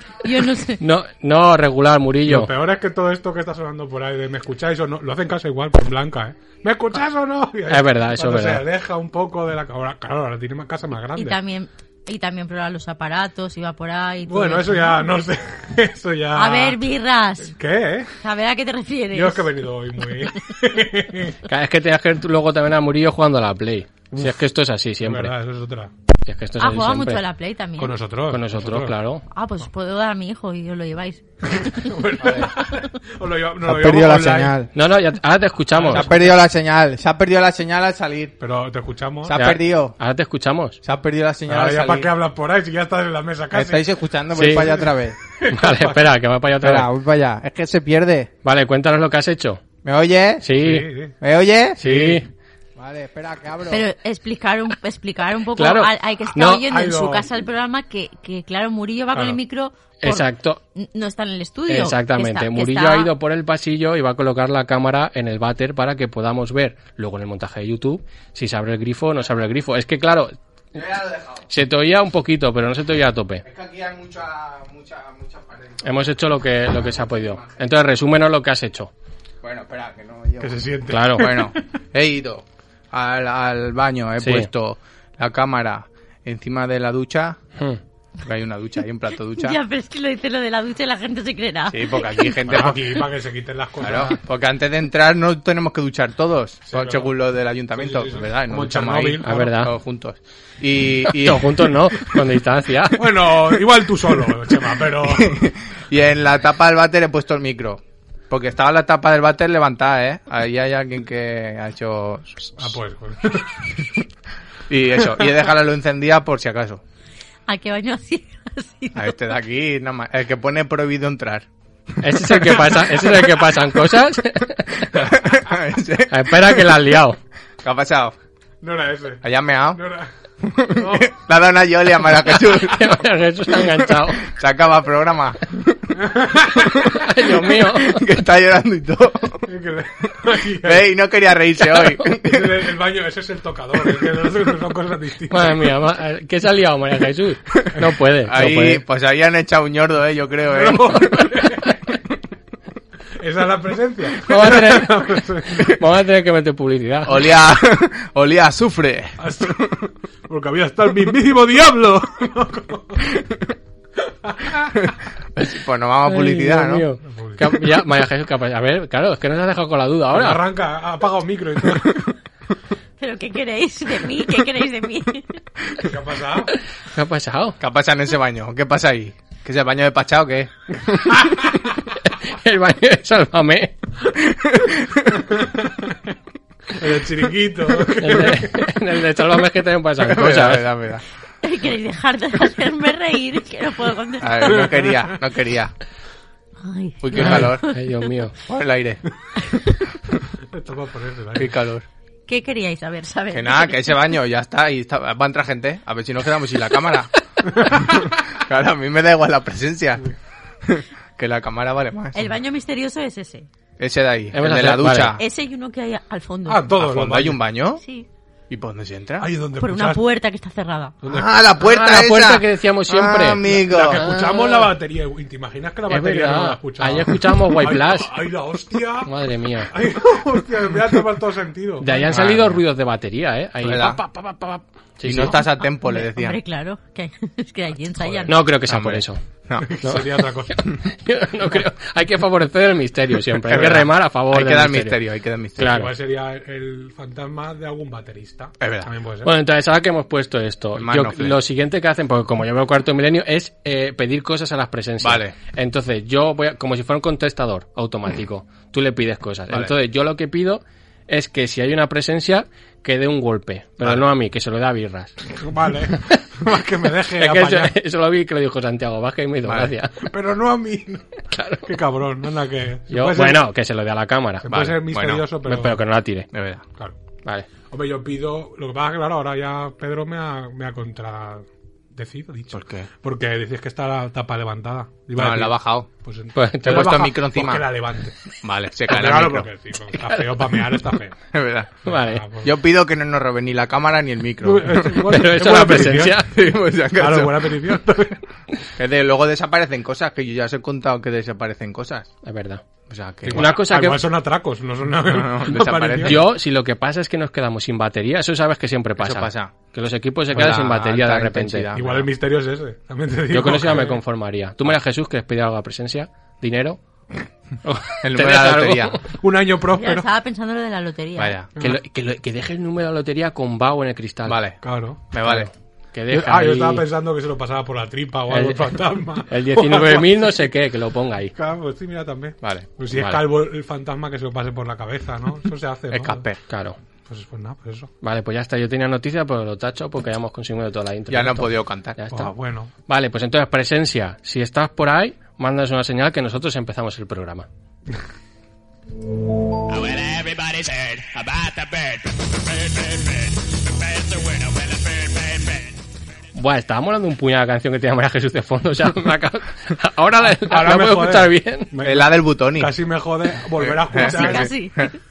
yo no sé. No, no, regular, Lo Murillo. peor es que todo esto que está sonando por ahí de ¿me escucháis o no? Lo hacen caso igual con Blanca, ¿eh? ¿Me escuchás o no? Y ahí, Es verdad, eso es cuando verdad. se aleja un poco de la... Ahora, claro, ahora tiene más casa más grande. Y también, y también probar los aparatos, iba por ahí. todo Bueno, eso ya, no sé. Eso ya... A ver, birras, ¿Qué, eh? a ver a qué te refieres. Yo es que he venido hoy muy... Cada vez que tenías que ir tú luego también a Murillo jugando a la Play. Si es que esto es así siempre. verdad, eso es otra. Si es que esto es Ah, así jugaba siempre. mucho a la Play también. Con nosotros. Con nosotros, claro. Ah, pues puedo dar a mi hijo y os lo lleváis. Pues, Os lo lleva- nos Se lo ha llevamos perdido la online. señal. No, no, ya, ahora te Se ha escuchamos. perdido la señal. Se ha perdido la señal al salir. Pero te escuchamos. Se ha Ya, perdido. Ahora te escuchamos. Se ha perdido la señal Ahora al Ah, ya para salir. qué hablas por ahí si ya estás en la mesa ¿Me casi. estáis escuchando? Voy Sí. para allá otra vez. Vale, espera, que va para allá otra Espera, vez. voy para allá. Es que se pierde. Vale, cuéntanos lo que has hecho. ¿Me oyes? Sí, Sí, sí. ¿Me oyes? sí. Vale, espera, que abro. Pero explicar un, explicar un poco Claro. al, al que está No, oyendo en algo. su casa el programa que, que claro, Murillo va con Claro. el micro. por- Exacto. n- No está en el estudio. que Exactamente. está- que Murillo está- ha ido por el pasillo y va a colocar la cámara en el váter para que podamos ver luego en el montaje de YouTube si se abre el grifo o no se abre el grifo. Es que claro, Yo ya lo he dejado. se te oía un poquito, pero no se te oía a tope. Es que aquí hay mucha, mucha, muchas paredes. Em- Hemos hecho lo que, lo que se ha podido. Entonces, resúmenos lo que has hecho. Bueno, espera, que no llego. Que se siente. Claro. Bueno, he ido al, al baño, he Sí. puesto la cámara encima de la ducha. Hmm. Porque hay una ducha, hay un plato ducha. Ya, pero es que lo dice lo de la ducha y la gente se creerá. Sí, porque aquí gente... Bueno, aquí para que se quiten las cosas. Claro, porque antes de entrar no tenemos que duchar todos, claro. según lo del ayuntamiento, Sí, sí, sí. ¿verdad? No Como en duchamos ahí, Chernóbil, Ah, verdad. todos juntos. Y, y, Todos juntos no, con distancia. Bueno, igual tú solo, Chema, pero. y en la tapa del váter he puesto el micro. Porque estaba la tapa del váter levantada, ¿eh? Ahí hay alguien que ha hecho... Ah, pues. pues. Y eso, y he dejado la luz encendida por si acaso. ¿A qué baño así? así A este de aquí, nada más. El que pone prohibido entrar. Ese es el que pasa, ese es el que pasan cosas. Ah, Ese. Espera que la has liado. ¿Qué ha pasado? No era ese. ¿Allá meado? No era. Le ha dado una Yoli a María Jesús. Jesús se ha enganchado. Se acaba el programa. Ay, Dios mío. Que está llorando y todo. Ey, no quería reírse hoy. Es el, el baño, ese es el tocador. Es que no son- son cosas distintas. Madre mía, ma- ¿qué se ha liado María Jesús? No puede, no Ahí, puede. pues habían echado un ñordo, eh, yo creo, eh. Esa es la presencia. Vamos a pues, tener, vamos a tener que meter publicidad. Olía, olía a azufre. Hasta- Porque había hasta el mismísimo diablo. Pues nos vamos a publicidad, Ay, ¿no? Dios mío. ¿Qué ha- ya, María Jesús, ¿qué ha pasado? a ver, claro, es que nos has dejado con la duda ahora. Arranca, ha apagado micro y todo. ¿Pero qué queréis de mí? ¿Qué queréis de mí? ¿Qué ha pasado? ¿Qué ha pasado? ¿Qué pasa en ese baño? ¿Qué pasa ahí? ¿Que es el baño de Pachá o qué? El baño de Sálvame. En el chiriquito. El de, en el de Sálvame es que también pasan Mira, cosas. ¿eh? mira, mira. ¿Queréis dejar de hacerme reír? Que no puedo A contestar. ver, no quería, no quería. Ay. Uy, qué calor. Ay, Dios mío. Por el aire. Esto va a ponerse la Qué calor. ¿Qué queríais saber? saber? Que nada, que ese baño ya está y está, va a entrar gente. A ver si nos quedamos sin la cámara. claro, a mí me da igual la presencia. que la cámara vale más. El baño misterioso es ese. Ese de ahí, Hemos el de la hacer- ducha. vale. Ese y uno que hay al fondo. Ah, ¿A todos los fondo hay un baños. baño? Sí. ¿Y por dónde se entra? Ahí donde Por una escuchas- puerta que está cerrada. Ah, la puerta Ah, la esa. puerta que decíamos siempre. Ah, amigo. La que escuchamos la batería. Uy, ¿Te imaginas que la Es batería no la verdad. escuchamos? Ahí escuchamos White Ay, Blast. Ay, la hostia. Madre mía. Ay, la hostia, me ha tomado todo sentido. De ahí han Madre salido mía. ruidos de batería, ¿eh? Ahí, ¿Verdad? pa, pa, pa, pa, pa. Sí, y sí. no estás a tiempo, le decía. Hombre, claro. Que, es que allí ensayan. No creo que sea por Hombre. eso. No. Sería otra cosa. Yo no creo. Hay que favorecer el misterio siempre. Hay Es que verdad. remar a favor Hay que del dar misterio. misterio, hay que dar misterio. Claro. Igual sería el fantasma de algún baterista. Es verdad. También puede ser. Bueno, entonces ahora que hemos puesto esto, El Man yo- of Flame. lo siguiente que hacen, porque como yo veo cuarto milenio, es eh, pedir cosas a las presencias. Vale. Entonces yo voy a- como si fuera un contestador automático, tú le pides cosas. Vale. Entonces yo lo que pido es que si hay una presencia, que dé un golpe, pero Vale. no a mí, que se lo da a Birras. Vale. Más que me deje Es que eso, apañar. eso lo vi que lo dijo Santiago Vázquez y me hizo Vale. gracia. Pero no a mí. Claro. Qué cabrón. Anda que... se Yo, puede ser- bueno, que se lo dé a la cámara. se puede Vale. ser bueno. misterioso, Pero... pero... que no la tire. De verdad. Claro. Vale. Hombre, yo pido... Lo que pasa es que, claro, ahora ya Pedro me ha, me ha contradecido, dicho. ¿Por qué? Porque decís que está la tapa levantada. Iba a No, decir, la ha bajado. Pues, Ah, Pues te he la puesto el baja micro encima. Porque la levante. Vale, se cae el Claro, micro. porque sí, pues, está feo pamear, está feo. Es verdad. Vale. Ah, pues- Yo pido que no nos roben ni la cámara ni el micro. Pero Es eso es buena la petición. presencia. Sí, por si acaso. Claro, buena petición. Que de- luego desaparecen cosas, que yo ya os he contado que desaparecen cosas. Es verdad. O sea, que... Una cosa Ah, que- Igual son atracos, no son nada. No, no no, desaparece. aparición. Yo, si lo que pasa es que nos quedamos sin batería, eso sabes que siempre pasa. pasa. Que los equipos se Con quedan la sin batería de alta repente. intensidad. Igual el misterio es ese. También te digo. Yo con eso ya me que- conformaría. Tú, María Jesús, que pide algo a presencia, dinero. El número de ¿Te la deja algo? lotería. Un año Ya próspero. estaba pensando lo de la lotería. Vaya. Que, lo- que lo- que deje el número de la lotería con Bao en el cristal. Vale, Claro. me vale. Que Yo- deje ah, yo ahí estaba pensando que se lo pasaba por la tripa o algo, el fantasma. el 19.000 no sé qué, que lo ponga ahí. Claro, pues sí, mira también. Vale. Pues si Vale. es calvo el fantasma que se lo pase por la cabeza, ¿no? Eso se hace. ¿no? Es Casper. Claro. Pues, pues nada, pues eso. Vale, pues ya está. Yo tenía noticia, pero lo tacho porque ya hemos consumido toda la intro. Ya no he Entonces, podido cantar. Ya Ah, está. bueno. Vale, pues entonces, presencia. Si estás por ahí, mándanos una señal que nosotros empezamos el programa. Well, everybody always heard about the bird. Bird, bird, bird. The bird's a winner. Well, the bird, bird, bird. Buah, estaba molando un puñado la canción que tenía María Jesús de fondo. O sea, me acabo- ahora la, la- Ahora la me puedo jode. escuchar bien. Me- Es la del Butoni. Casi me jode volver a escuchar. Casi.